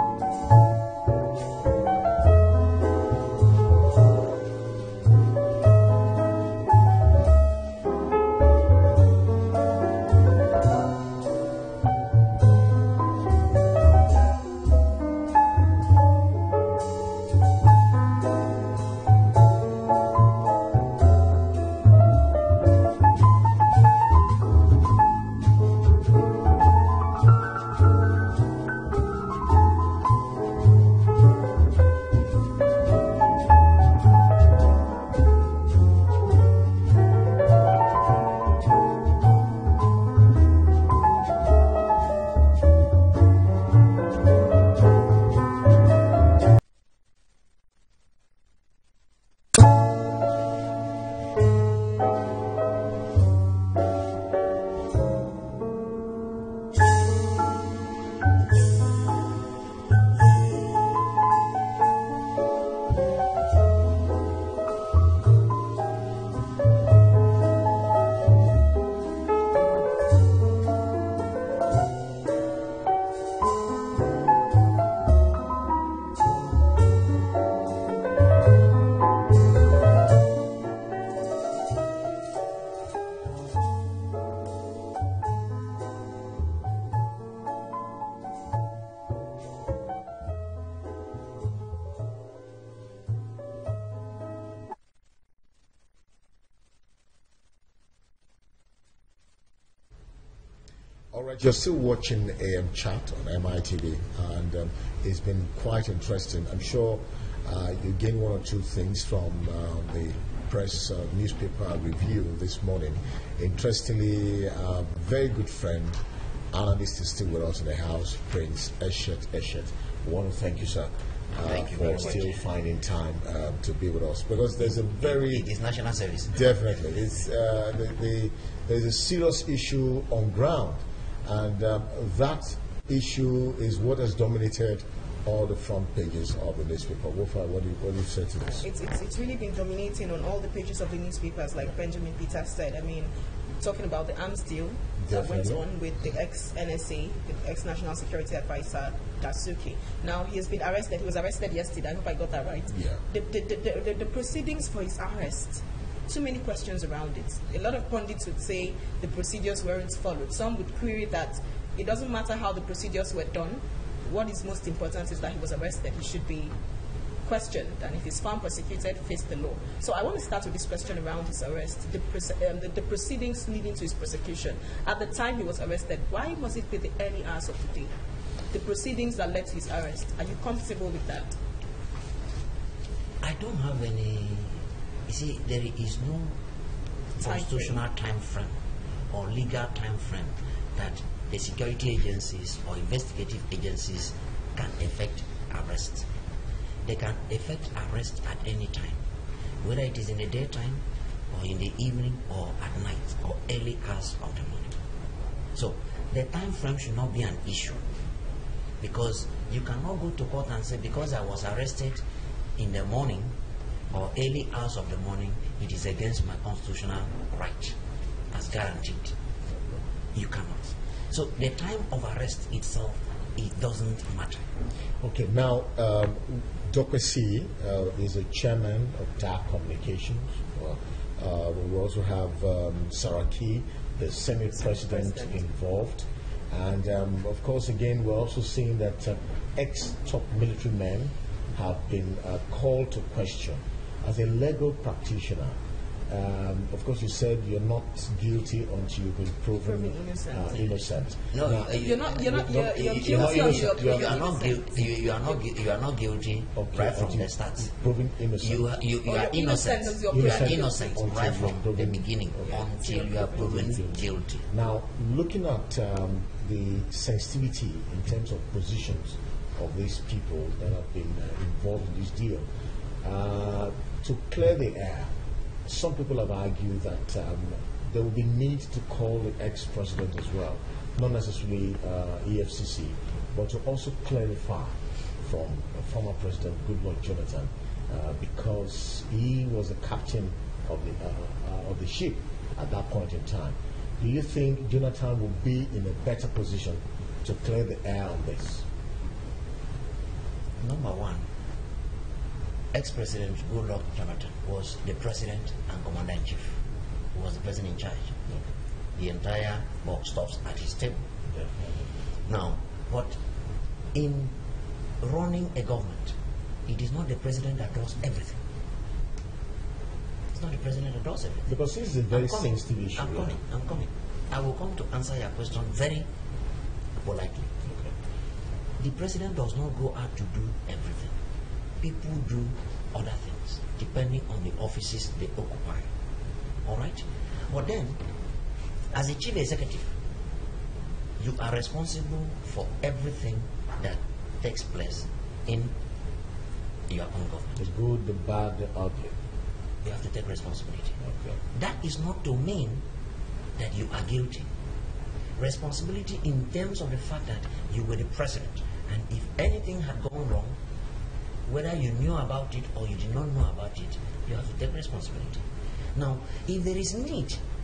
You're still watching AM Chat on MITV, and um, it's been quite interesting. I'm sure uh, you gained one or two things from uh, the press uh, newspaper review this morning. Interestingly, a very good friend, analyst is still with us in the house, Prince Eshet Eshet. I want to thank you, sir. Uh, you for very much. still finding time uh, to be with us because there's a very It is national service. Definitely. It's, uh, the, the, there's a serious issue on ground, and um, that issue is what has dominated all the front pages of the newspaper. Wofa, what do you, what do you say to this? It's, it's, it's really been dominating on all the pages of the newspapers, like Benjamin Peter said. I mean, talking about the arms deal that went on with the ex-NSA, the ex-National Security Advisor, Dasuki. Now, he has been arrested. He was arrested yesterday. I hope I got that right. Yeah. The, the, the, the, the, the proceedings for his arrest, too many questions around it. A lot of pundits would say the procedures weren't followed. Some would query that it doesn't matter how the procedures were done. What is most important is that he was arrested. He should be questioned, and if he's found prosecuted, face the law. So I want to start with this question around his arrest, the, um, the, the proceedings leading to his prosecution. At the time he was arrested, why must it be the early hours of the day? The proceedings that led to his arrest. Are you comfortable with that? I don't have any. You see, there is no constitutional time frame or legal time frame that the security agencies or investigative agencies can effect arrest. They can effect arrest at any time, whether it is in the daytime or in the evening or at night or early hours of the morning. So the time frame should not be an issue because you cannot go to court and say because I was arrested in the morning or early hours of the morning, it is against my constitutional right as guaranteed. You cannot. So the time of arrest itself, it doesn't matter. Okay, now, um, Dr. C uh, is a chairman of DAC Communications. Uh, uh, we also have um, Saraki, the Senate president, President. involved. And um, of course, again, we're also seeing that uh, ex top military men have been uh, called to question. As a legal practitioner, um, of course, you said you're not guilty until you've been proven, Proven innocent. Uh, innocent. No, Now- uh, You're not. You're not. You're You're, not- you're you're not guilty or innocent. you're You're- you are not guilty. You, you are not. gui- You are not guilty Okay, right from the start. Proven innocent. You, are- you, you are innocent innocent. You you're innocent Until right you're from the proven- beginning until you are proven guilty. Now, looking at um, the sensitivity in terms of positions of these people that have been uh, involved in this deal, uh, to clear the air, some people have argued that um, there will be need to call the ex-president as well, not necessarily uh, EFCC, but to also clarify from uh, former President Goodluck Jonathan, uh, because he was the captain of the uh, uh, of the ship at that point in time. Do you think Jonathan will be in a better position to clear the air on this? Number one, ex-president Goodluck Jonathan was the president and commander-in-chief. He was the president in charge. The entire box stops at his table. Now, but in running a government, it is not the president that does everything. It's not the president that does everything. Because this is a very sensitive issue. I'm coming. I'm coming. I will come to answer your question very politely. The president does not go out to do everything. People do other things depending on the offices they occupy. All right? But then, as a chief executive, you are responsible for everything that takes place in your own government. The good, the bad, the ugly. You have to take responsibility. Okay. That is not to mean that you are guilty. Responsibility in terms of the fact that you were the president, and if anything had gone wrong, whether you knew about it or you did not know about it, you have to take responsibility. Now, if there is need,